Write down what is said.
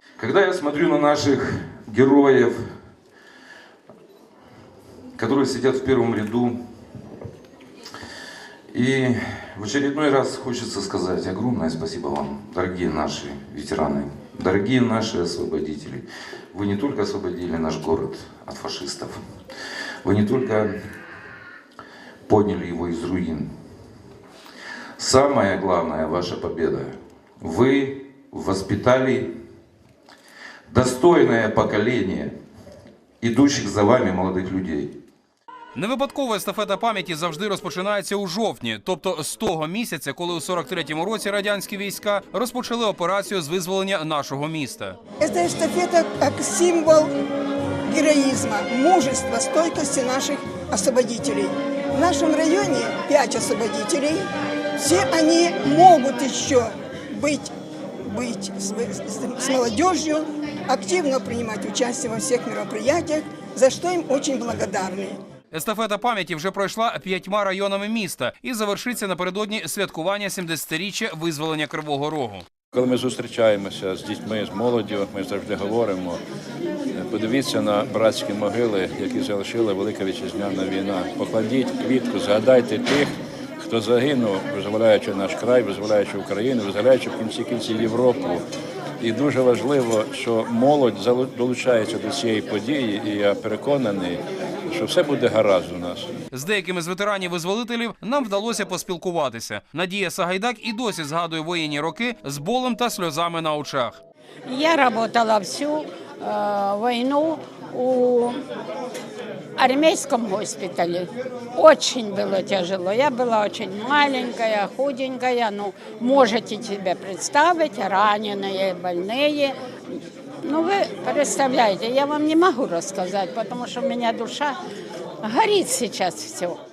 Когда я смотрю на наших героев, которые сидят в первом ряду, и в очередной раз хочется сказать огромное спасибо вам, дорогие наши ветераны, дорогие наши освободители. Вы не только освободили наш город от фашистов, вы не только подняли его из руин. Самая главная ваша победа. Вы воспитали достойное поколение идущих за вами молодых людей. Не випадково естафета пам'яті завжди розпочинається у жовтні, тобто з того місяця, коли у 43-му році радянські війська розпочали операцію з визволення нашого міста. Ця естафета як символ героїзму, мужества, стойкості наших освободителей. В нашому районі П'ять освободителей. Всі вони можуть ще бути быть с, с- с молодежью, активно принимать участие во всех мероприятиях, за что им очень благодарны. Естафета пам'яті вже пройшла п'ятьма районами міста і завершиться напередодні святкування 70-річчя визволення Кривого Рогу. Коли ми зустрічаємося з дітьми, з молоддю, ми завжди говоримо. Подивіться на братські могили, які залишила Велика Вітчизняна війна. Покладіть квітку, згадайте тих, хто загинув, визволяючи наш край, визволяючи Україну, визволяючи в кінці кінці Європу. І дуже важливо, що молодь залу- долучається до цієї події, і я переконаний, що все буде гаразд у нас. З деякими з ветеранів-визволителів нам вдалося поспілкуватися. Надія Сагайдак і досі згадує воєнні роки з болем та сльозами на очах. Я работала всю э, войну у армейском госпитале. Очень было тяжело. Я была очень маленькая, худенькая, ну, можете себе представить, раненые, больные. Ну, вы представляете, я вам не могу рассказать, потому что у меня душа горит сейчас все.